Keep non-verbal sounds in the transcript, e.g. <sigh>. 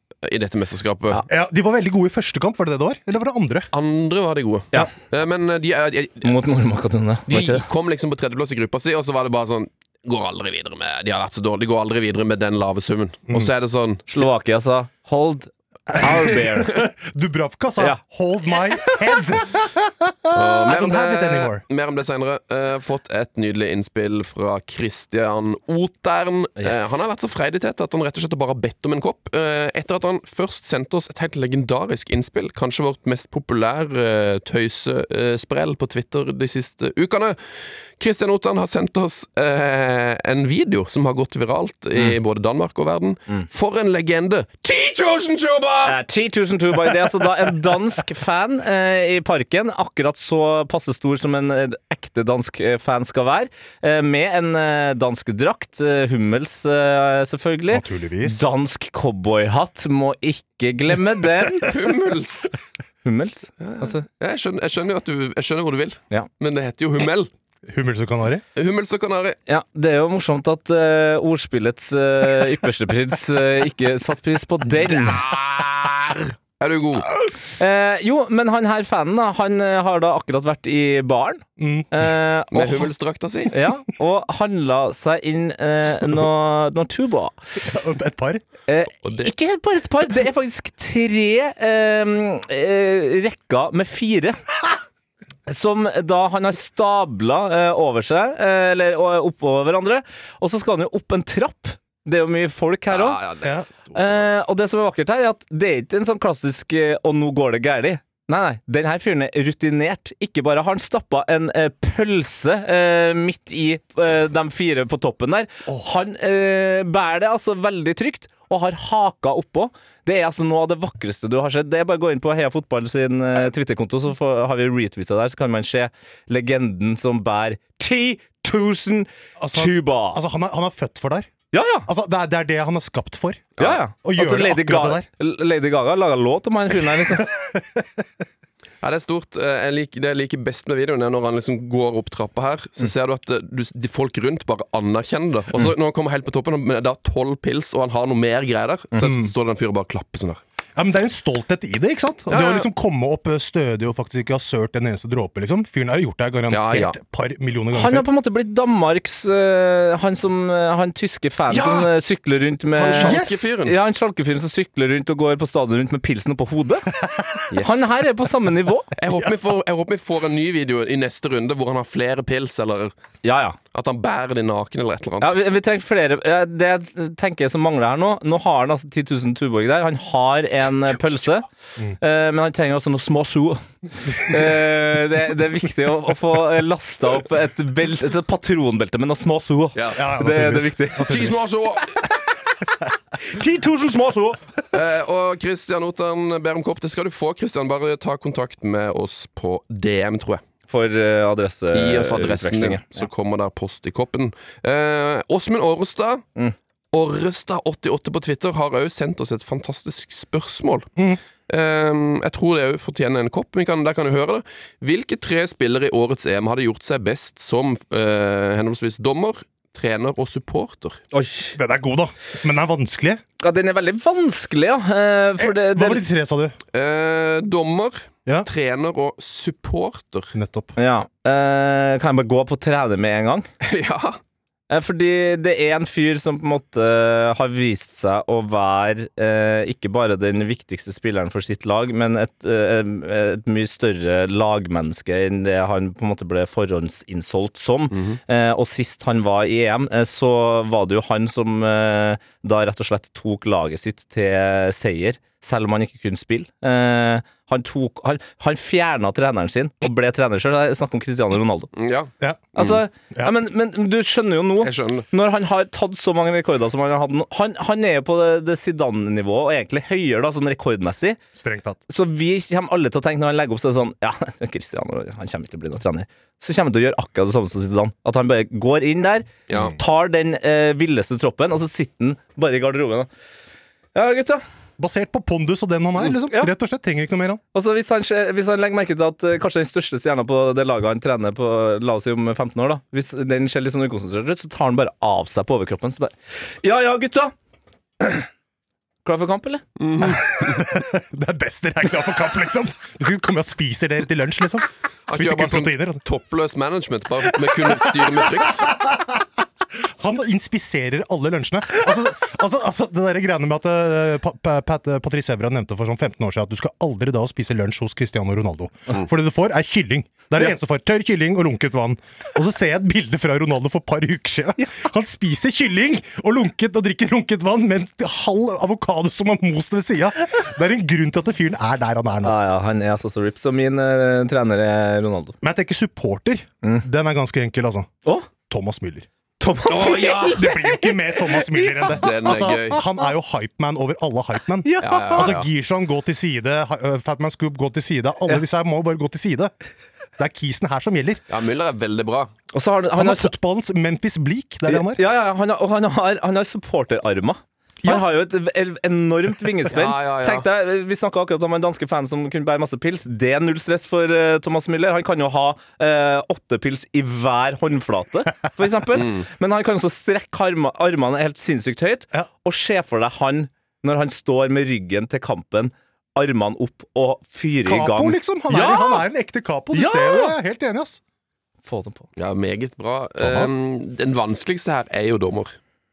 i dette mesterskapet. Ja. Ja, De var veldig gode i første kamp, var det det det var? Eller var det andre? Andre var de gode. Ja. Eh, Men eh, de, eh, Mot Nord-Makedonia. var de, ikke de det? kom liksom på tredjeplass i gruppa si, og så var det bare sånn Går aldri videre med De har vært så dårlige. De går aldri videre med den lave summen. Og så er det sånn Slovakia sa 'hold our bear'. Dubravka sa Ja. 'hold my head'. Og mer, don't om have it anymore. det, mer om det senere. Eh, fått et nydelig innspill fra Christian Otern. Eh, Yes. han har vært så freidig til at han rett og slett bare har bedt om en kopp. Eh, etter at han først sendte oss et helt legendarisk innspill, kanskje eh, vårt mest populære eh, tøysesprell på Twitter de siste ukene. Kristian Ottan har sendt oss eh, en video som har gått viralt i Mm. både Danmark og verden. For en legende! 10 000 <laughs> tuber! Eh, 3000 tuba. Det er altså da en dansk fan eh, i parken, akkurat så passe stor som en eh, ekte dansk eh, fan skal være, eh, med en eh, dansk drakt, eh, hummels eh, selvfølgelig. Naturligvis. Dansk cowboyhatt, må ikke glemme den. Hummels! Hummels? Altså, Jeg skjønner, jeg skjønner, jo at du, jeg skjønner hvor du vil, Ja. men det heter jo hummel. Hummels og kanari? Hummels og kanari. ja, det er jo morsomt at eh, ordspillets uh, ypperste prins eh, ikke satt pris på den. Er du god? Eh, jo, men han her fanen da, han eh, har da akkurat vært i baren. eh, og Med hummelsdrakta si? Ja, og handla seg inn eh, noe, noe tuba. Et par? Eh, Og det- Ikke bare et par, det er faktisk tre eh, eh, rekker med fire. Som da han har stabla eh, over seg, eh, eller eh, oppå hverandre. Og så skal han jo opp en trapp. Det er jo mye folk her òg. ja, det er så stort. Eh, altså. og det som er vakkert her, er at det er ikke en sånn klassisk eh, 'og nå går det gærlig'. Nei, nei, den her fyren er rutinert. Ikke bare har han stappa en eh, pølse eh, midt i eh, de fire på toppen der. Han eh, bærer det altså veldig trygt og har haka oppå. Det er altså noe av det vakreste du har sett. Det er bare å gå inn på Heia Fotball sin eh, Twitter-konto, så får, har vi retweeta der, så kan man se legenden som bærer 10 000 Altså- tuba. Altså, han er, han er født for der. ja, ja. Altså, det er, det er det han er skapt for. Ja, ja. Og gjør det akkurat det Gaga, Lady Gaga laga låt om han fyren der, liksom. Ja, det er stort. Eh, Jeg liker, det jeg liker best med videoen, er når han liksom går opp trappa her, så ser du at eh, du, de folk rundt bare anerkjenner det. Og så når han kommer helt på toppen, og det er tolv pils, og han har noe mer greier der, så står det den fyren bare og klapper sånn der. Ja, men Det er en stolthet i det. ikke sant? Og Ja, Det å ja. liksom komme opp eh, stødig og faktisk ikke ha sølt en eneste dråpe. liksom. Fyren har gjort det her garantert Ja, ja. par millioner Han ganger har på en måte blitt Danmarks eh, Han som eh, Han tyske fan Ja! som eh, sykler rundt med Han Yes! sjalkefyren. Eh, Ja, han sjalkefyren som sykler rundt og går på stadion rundt med pilsen oppå <laughs> hodet. Han her er på samme nivå. Jeg håper, vi får, jeg håper vi får en ny video i neste runde hvor han har flere pils, eller Ja, ja. at han bærer de naken, eller et eller ja annet. vi, vi trenger flere ja, Det jeg tenker som mangler her nå Nå har han altså 10 000 Tuborg der. Han har en eh, pølse, eh, men han trenger også noe små so. <laughs> Eh, det, det er viktig å, å få lasta opp et, belt, et patronbelte med noe små so. Ja, ja, det, det er naturligvis. viktig. Ti små så! 10 000 små so! Eh, og Christian Ottan ber om kopp. Det skal du få, Christian. Bare ta kontakt med oss på DM, tror jeg. For eh, adresse Gi oss adressen din, utveksling, ja. så kommer der post i koppen. Eh, Åsmund Årestad, Årestad88 på Twitter, har òg sendt oss et fantastisk spørsmål. Eh, jeg tror det òg fortjener en kopp. men Vi kan, der kan du høre det. Hvilke tre spillere i årets EM hadde gjort seg best som eh, henholdsvis dommer, trener og supporter? Oi. Den er god, da. Men den er vanskelig. Ja, den er veldig vanskelig, ja. eh, For det, Hva var de det, tre, sa du? Eh, dommer, Ja. trener og supporter. <laughs> Nettopp. ja. eh, kan jeg bare gå på trener med en gang? ja. Eh, Fordi det er en fyr som på en måte eh, har vist seg å være eh, ikke bare den viktigste spilleren for sitt lag, men et, eh, et mye større lagmenneske enn det han på en måte ble forhåndsinnsolgt som. Eh, og sist han var i EM, eh, så var det jo han som eh, da rett og slett tok laget sitt til seier, selv om han ikke kunne spille. Eh, han, tok- han, han fjerna treneren sin og ble trener sjøl. Jeg snakker om Cristiano Ronaldo. ja. Ja. Altså, Ja. ja. men, men du skjønner jo nå Jeg skjønner. Når han har tatt så mange rekorder som han har hatt nå Han, han er jo på det, det Zidane-nivået, og egentlig høyere, da, sånn rekordmessig. Mm, Strengt tatt. Så vi kommer alle til å tenke når han legger opp seg sånn Ja, <laughs> Christian han kommer ikke til å bli noen trener. Så kommer han til å gjøre akkurat det samme som Zidane. At han bare går inn der, Ja. tar den eh, villeste troppen, og så sitter han bare i garderoben og Ja, gutta. Basert på pondus og den han er. liksom. Ja. Rett og slett. Trenger ikke noe mer, han. Altså, hvis, han, ser- hvis han legger merke til at eh, kanskje den største stjerna på det laget han trener på, la oss si om 15 år, da Hvis den ser litt sånn ukonsentrert ut, så tar han bare av seg på overkroppen. Så bare Ja ja, gutta! <clears throat> Klar for kamp, eller? Det er best dere er glad for kamp, liksom. Hvis ikke så kommer jeg og spiser dere til lunsj, liksom. Han Spiser kjører kun bare sånn proteiner. altså. Toppløs management, bare vi kunne styre med frykt. Han inspiserer alle lunsjene. Altså, altså, altså det der greiene med at eh, pa, pa, Pat, eh, Patrice Evra nevnte for sånn 15 år siden at du skal aldri da spise lunsj hos Cristiano Ronaldo. For det du får, er kylling. Det er det eneste du får. Tørr kylling og lunket vann. Og så ser jeg et bilde fra Ronaldo for et par uker siden. Han spiser kylling og lunket og drikker lunket vann med en halv avokado som han most ved sida. Det er en grunn til at fyren er der han er nå. Ja, ja, han er altså så rip. Så min eh, trener er Ronaldo. Men jeg tenker supporter. Den er ganske enkel, altså. Å, Thomas Müller. Thomas! <laughs> Det blir jo ikke mer Thomas Müller enn det. Den er Altså, gøy. han er jo hypeman over alle hypeman. Ja. Ja, ja, Altså, ja. Gershon gå til side, Hi- øh, Fatman Scoop gå til side. Alle disse her må jo bare gå til side. Det er kisen her som gjelder. <laughs> ja, Müller er veldig bra. Og så har han, Han han er har, fotballens Memphis Bleak. Det er det han er. altså- ja, ja, han har, og han har, han har supporterarmer. Han Ja. har jo et v- enormt vingespenn. Ja, ja, ja. Tenk deg, Vi snakka akkurat om en danske fan som kunne bære masse pils. Det er null stress for eh, Thomas Müller. Han kan jo ha eh, åtte pils i hver håndflate, f.eks. <laughs> Men han kan også strekke arma, armene helt sinnssykt høyt. Mm. Ja. Og se for deg han når han står med ryggen til kampen, armene opp og fyrer i gang. Capo, liksom. Han er, Ja! han er en ekte capo. Du Ja! ser jo det. Jeg er helt enig, ass. Få dem på. Ja, Meget bra. Thomas? Um, den vanskeligste her er jo dommer.